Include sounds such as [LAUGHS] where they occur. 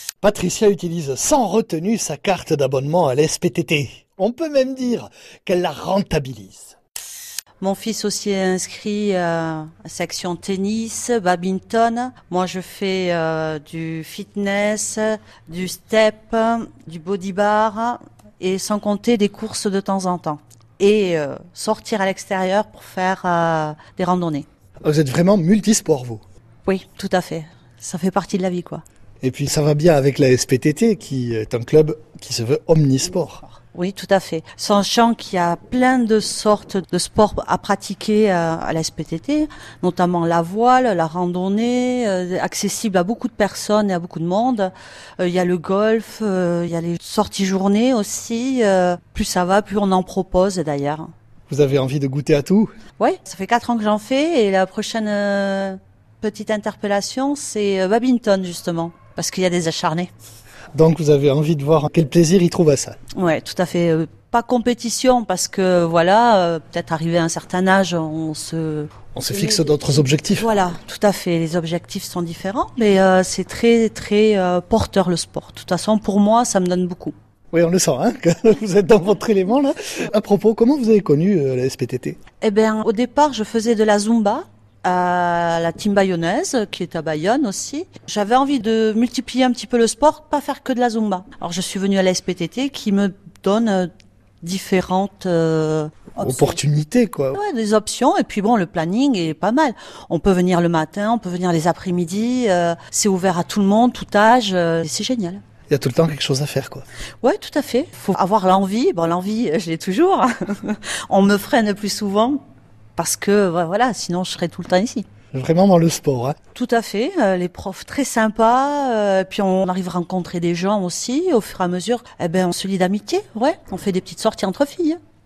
Patricia utilise sans retenue sa carte d'abonnement à l'SPTT. On peut même dire qu'elle la rentabilise. Mon fils aussi est inscrit euh, à section tennis, badminton. Moi, je fais euh, du fitness, du step, du body bar et sans compter des courses de temps en temps. Et euh, sortir à l'extérieur pour faire euh, des randonnées. Ah, Vous êtes vraiment multisport, vous. Oui, tout à fait. Ça fait partie de la vie, quoi. Et puis ça va bien avec la SPTT, qui est un club qui se veut omnisport. Oui, tout à fait. Sachant qu'il y a plein de sortes de sports à pratiquer euh, à la SPTT, notamment la voile, la randonnée, euh, accessible à beaucoup de personnes et à beaucoup de monde. Euh, il y a le golf, euh, il y a les sorties journées aussi. euh, plus ça va, plus on en propose d'ailleurs. Vous avez envie de goûter à tout Oui, ça fait quatre ans que j'en fais et la prochaine euh, petite interpellation, c'est euh, badminton justement, parce qu'il y a des acharnés. Donc vous avez envie de voir quel plaisir il trouve à ça. Ouais, tout à fait. Euh, Pas compétition parce que voilà, euh, peut-être arrivé à un certain âge, on se On se fixe d'autres objectifs. voilà, tout à fait. Les objectifs sont différents, mais euh, c'est très très euh, porteur le sport. De toute façon, pour moi, ça me donne beaucoup. Oui, on le sent, hein, que [LAUGHS] vous êtes dans votre élément là. À propos, comment vous avez connu euh, la SPTT Eh bien, au départ, je faisais de la zumba à la team bayonnaise, qui est à Bayonne aussi. J'avais envie de multiplier un petit peu le sport, pas faire que de la zumba. Alors, je suis venue à la SPTT qui me donne euh, différentes euh, options. Opportunité, quoi. Ouais, des options. Et puis bon, le planning est pas mal. On peut venir le matin, on peut venir les après-midi. euh, c'est ouvert à tout le monde, tout âge. euh, et c'est génial. Il y a tout le temps quelque chose à faire, quoi. Ouais, tout à fait. Faut avoir l'envie. Bon, l'envie, [LAUGHS] euh, je l'ai toujours. on me freine plus souvent parce que ouais, voilà, sinon je serais tout le temps ici. Vraiment dans le sport. Hein. Tout à fait. euh, les profs très sympas. euh, puis on arrive à rencontrer des gens aussi au fur et à mesure. Eh ben, on se lie d'amitié. Ouais, on fait des petites sorties entre filles.